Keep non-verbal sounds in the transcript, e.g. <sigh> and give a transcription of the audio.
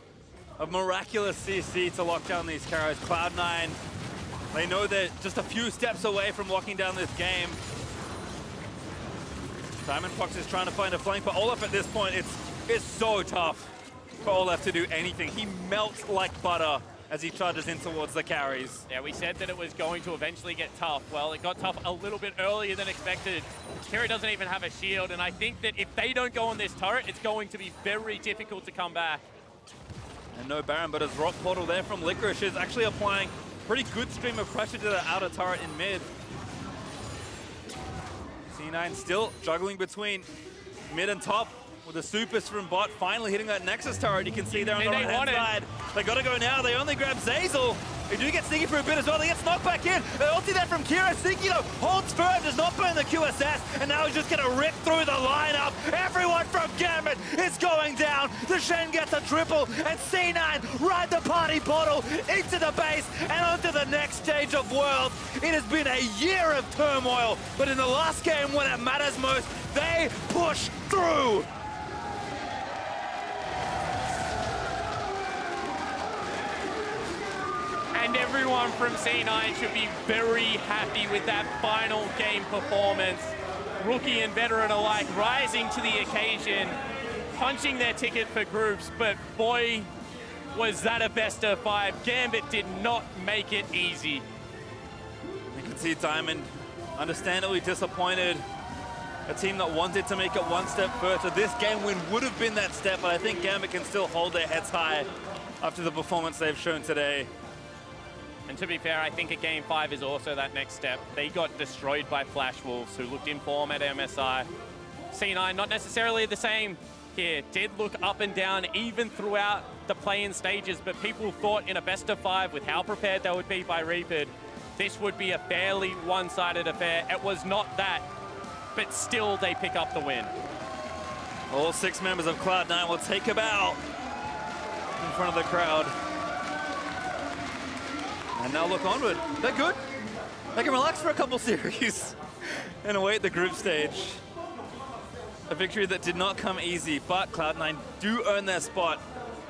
of miraculous CC to lock down these carries. Cloud9, they know they're just a few steps away from locking down this game. Diamondprox is trying to find a flank, but Olaf at this point, it's, it's so tough for Olaf to do anything. He melts like butter as he charges in towards the carries. Yeah, we said that it was going to eventually get tough. Well, it got tough a little bit earlier than expected. Kira doesn't even have a shield, and I think that if they don't go on this turret, it's going to be very difficult to come back. And no Baron, but his Rock Portal there from Licorice is actually applying pretty good stream of pressure to the outer turret in mid. C9 still juggling between mid and top with the supers from bot finally hitting that Nexus turret. You can see there on And the they right hand want it. side. They gotta go now. They only grab Zeyzal. They do get Sneaky for a bit as well. They get knocked back in. They ulti that from Kira. Sneaky though holds firm, does not burn the QSS, and now he's just gonna rip through the lineup. Everyone from Gambit is going down. The Shen gets a triple, and C9 ride the party bottle into the base and onto the next stage of Worlds. It has been a year of turmoil, but in the last game when it matters most, they push through. And everyone from C9 should be very happy with that final game performance. Rookie and veteran alike rising to the occasion, punching their ticket for groups, but boy, was that a best of five. Gambit did not make it easy. You can see Diamond understandably disappointed. A team that wanted to make it one step further. This game win would have been that step, but I think Gambit can still hold their heads high after the performance they've shown today. And to be fair, I think a game five is also that next step. They got destroyed by Flash Wolves, who looked in form at MSI. C9, not necessarily the same here, did look up and down even throughout the play-in stages, but people thought in a best of five with how prepared they would be by Reapered, this would be a fairly one-sided affair. It was not that, but still they pick up the win. All six members of Cloud9 will take a bow in front of the crowd. And now look onward. They're good. They can relax for a couple <laughs> series and await the group stage. A victory that did not come easy, but Cloud9 do earn their spot